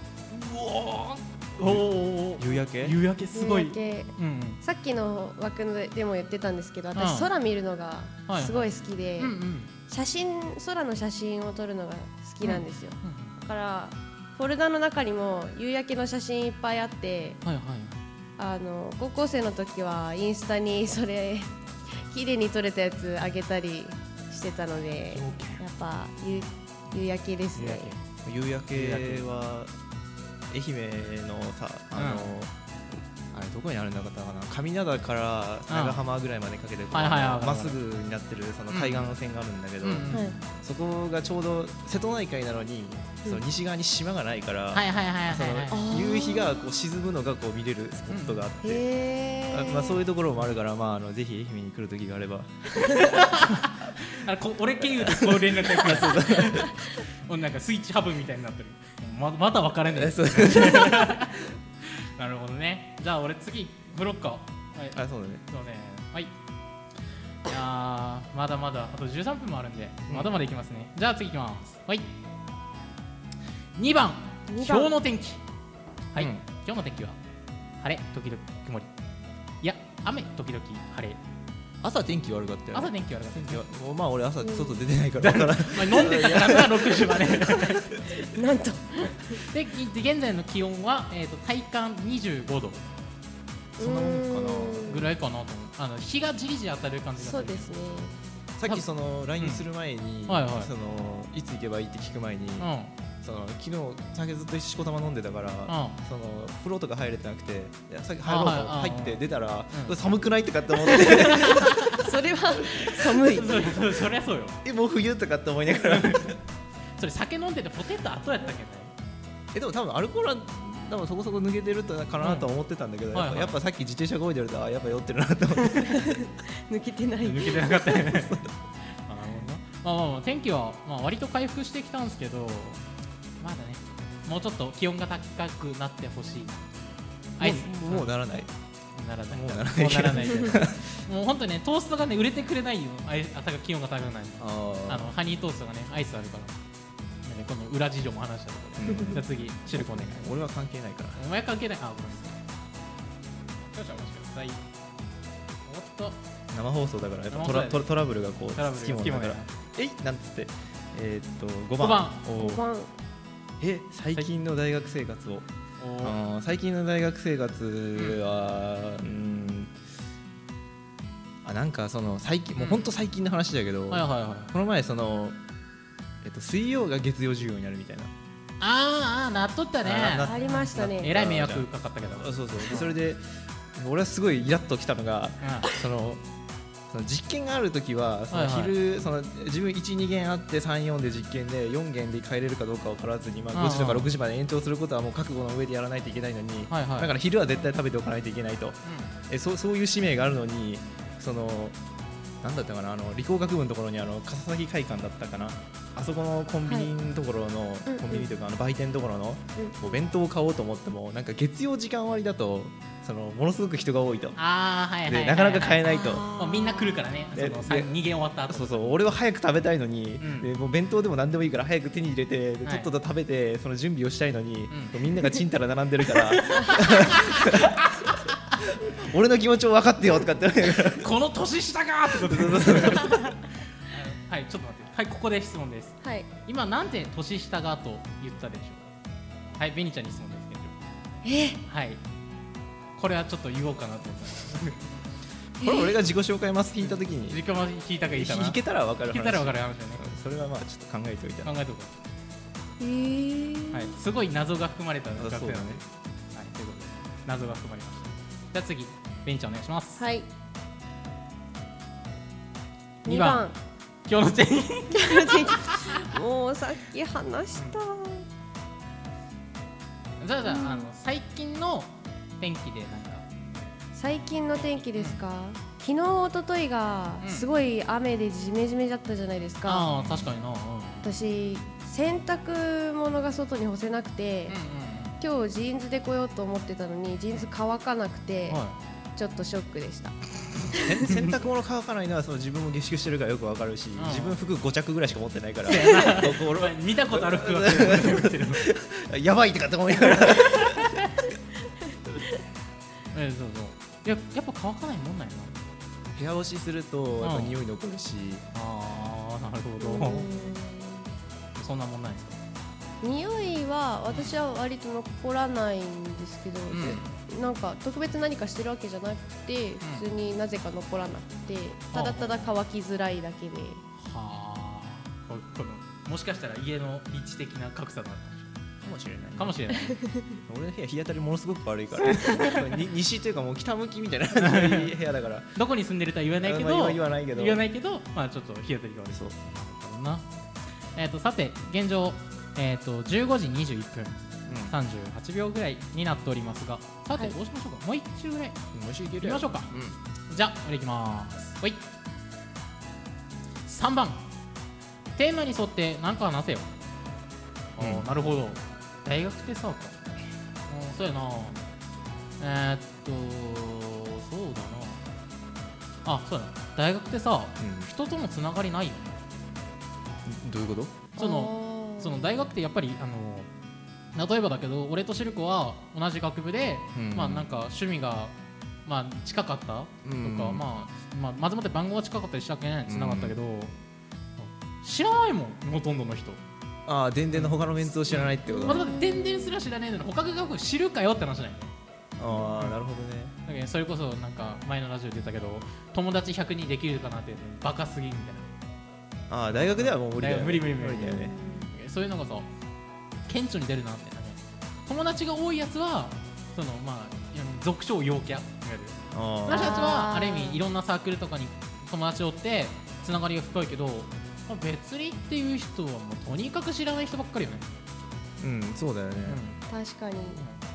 おお夕焼け夕焼けすごい夕焼けうんさっきの枠のでも言ってたんですけどうん私空見るのがはいすごい好きうでんうんうんうん写真空の写真を撮るのが好きなんですようんだからフォルダの中にも夕焼けの写真いっぱいあってはいはいあの高校生の時はインスタに それ綺麗に撮れたやつあげたりしてたので条やっぱ夕夕焼けです件夕ね焼け夕焼け夕焼けは愛媛のさあの、あれどこにあるんだったかな上灘から長浜ぐらいまでかけてこうはいはいはいあはいのまっすぐになってるその海岸線があるんだけど、うんうんはいそこがちょうど瀬戸内海なのに、その西側に島がないから、はいはいはいはいはいその夕日がこう沈むのがこう見れるスポットがあって、へあまあ、そういううところもあるから、まあ、あのぜひ愛媛に来る時があればあこ俺経由でこう連絡が来たもうなんかスイッチハブみたいになってるままだ分からないえそうなるほどねじゃあ俺次ブロッカーはいあそうだねそうねはいいやーまだまだあと13分もあるんでうんまだまだいきますね、じゃあ次いきますはい2番二番今日の天気はい、うん今日の天気は晴れ時々曇りいや雨時々晴れ朝天気悪かったよ、ね、朝天気悪かった天気はもうまあ俺朝外出てないから分からないまあ飲んでたからな6時まで なんと でき現在の気温は、えー、と体感25度 そんなもんかなうーんぐらいかなと思うあの日がじりじり当たる感じがそうですねさっきその LINE する前に、はいはいそのいつ行けばいいって聞く前に、うんうんその昨日酒ずっとしこたま飲んでたから、その風呂とか入れてなくていやさっき入ろうとあはいあ入って出たら、うん寒くないとかって思って それは寒いそう そうそりゃそうよえもう冬とかって思い ながらそれ酒飲んでてポテト後やったけどねえでも多分アルコールは多分そこそこ抜けてるとかなとは思ってたんだけど、うんやっぱはいはいやっぱさっき自転車こいでるとあやっぱ酔ってるなと思って抜けてない抜けてなかったよねあなるほどなまあまあまあ天気はまあ割と回復してきたんですけどまだねもうちょっと気温が高くなってほしい アイスもうもうならないならないもうならないもうならないけどもう本当ねトーストがね売れてくれないよアイスあたか気温が高くないああのハニートーストがねアイスあるからなんでこの裏事情も話したところでじゃあ次シルクお願い俺は関係ないからお前関係ないあごめんなさい少々お待ちくださいおっと生放送だからやっぱト生放送ラだよねトラトラブルがこうトラブルつきものだからつきもえいなんつってえーっと五5番番おー番え最近の大学生活をおあのー最近の大学生活はうーんあなんかその最近もう本当最近の話だけど、はいはいはいこの前そのえっと水曜が月曜授業になるみたいなあーあーなっとったあなねありましたねえらい迷惑かかったけどあそうそうでそれで俺はすごいイラッときたのがうそのその実験がある時はそのはいはい昼、その自分12限あって34で実験で4限で帰れるかどうか分からずに、まうんうあ、ん5時とか6時まで延長することはもう覚悟の上でやらないといけないのに、はいはいだから昼は絶対食べておかないといけないとえそうそういう使命があるのにそのなんだったかなあの理工学部のところにあの笠崎会館だったかなあそこのコンビニのところの、うんうんコンビニというかあの売店のところのお弁当を買おうと思ってもなんか月曜時間割だとそのものすごく人が多いとああはいはいはいではいなかなか買ええないと。もうみんな来るからねそでので2限終わった後そうそう俺は早く食べたいのに、うんでもう弁当でも何でもいいから早く手に入れてではいとっとと食べてその準備をしたいのに、うみんながちんたら並んでるから 俺の気持ちを分かってよと かってこの年下がってことで はいちょっと待ってはいここで質問ですはい今なんて年下がと言ったでしょうはいベニちゃんに質問ですけどえはいこれはちょっと言おうかなと思ったんですこれ俺が自己紹介マス引いた時に時間は引いたかいいかな引けたら分かる話引けたら分かる話だねそれはまあちょっと考えておいた考えとこえーう、はい、すごい謎が含まれた学生なのそうで、だねはい、ということで謎が含まれましたじゃあ次ベニちゃんお願いします、はい二2番番今日の点もうさっき話したじゃあじゃああの最近の天気でなんか最近の天気ですか昨日一昨日がうんすごい雨でジメジメだったじゃないですか、ああ確かになうんうん私洗濯物が外に干せなくて、今日ジーンズで来ようと思ってたのにジーンズ乾かなくて、はいちょっとショックでした洗洗濯物乾かないのはその自分も下宿してるからよく分かるしん自分服5着ぐらいしか持ってないから ここ俺は見たことある服が着てる やばいとかって思いながらえそうそうややっぱ乾かないもんなんやな部屋干しするとやっぱ匂い残るしああなるほ そんなもんないですか匂いは私は割と残らないんですけど、なんか特別何かしてるわけじゃなくて普通になぜか残らなくてただただ乾きづらいだけではあここのもしかしたら家の立地的な格差だったかもしれないかもしれ ない俺の部屋日当たりものすごく悪いから に西というかもう北向きみたいな部屋だからどこに住んでるとは言わないけどまあ言わ言わないけど言わないけどまあちょっと日当たりが悪いそうそうなえっ、とさて現状えっ、と15時21分う38秒ぐらいになっておりますがさてはいどうしましょうか、もう一周ぐらいんもしい行けきましょうかじゃあ、俺行きます。ほい。3番。テーマに沿って何か話せよ。あーうんなるほど。大学ってそうか。うん、そうやな。えー、っと、そうだな。あ、そうだな。大学ってさ、う人とのつながりないよね。んどういうことその、その大学ってやっぱり、あの、例えばだけど、俺とシルコは同じ学部で、うんまあなんか趣味が、まあ近かったうとか、まあ、まあ、まずもって番号が近かったりしたけん、つながったけど、知らないもん、ほとんどの人。ああ全然の他のメンツを知らないってことまずもって、でんでんすら知らないのに、他の学知るかよって話ないああなるほどねだけどそれこそ、なんか、前のラジオで言ったけど、友達100人できるかなって、バカすぎみたいああ大学ではもう無理だよね無理無理無理だよねな。そういうのがさ、顕著に出るなって、なんか友達が多いやつは、その、まあ、俗称陽キャ。あ私たちあはーある意味いろんなサークルとかに友達おってつながりが深いけど、まあ別にっていう人はもうとにかく知らない人ばっかりよね、ーうんそうだよね確かに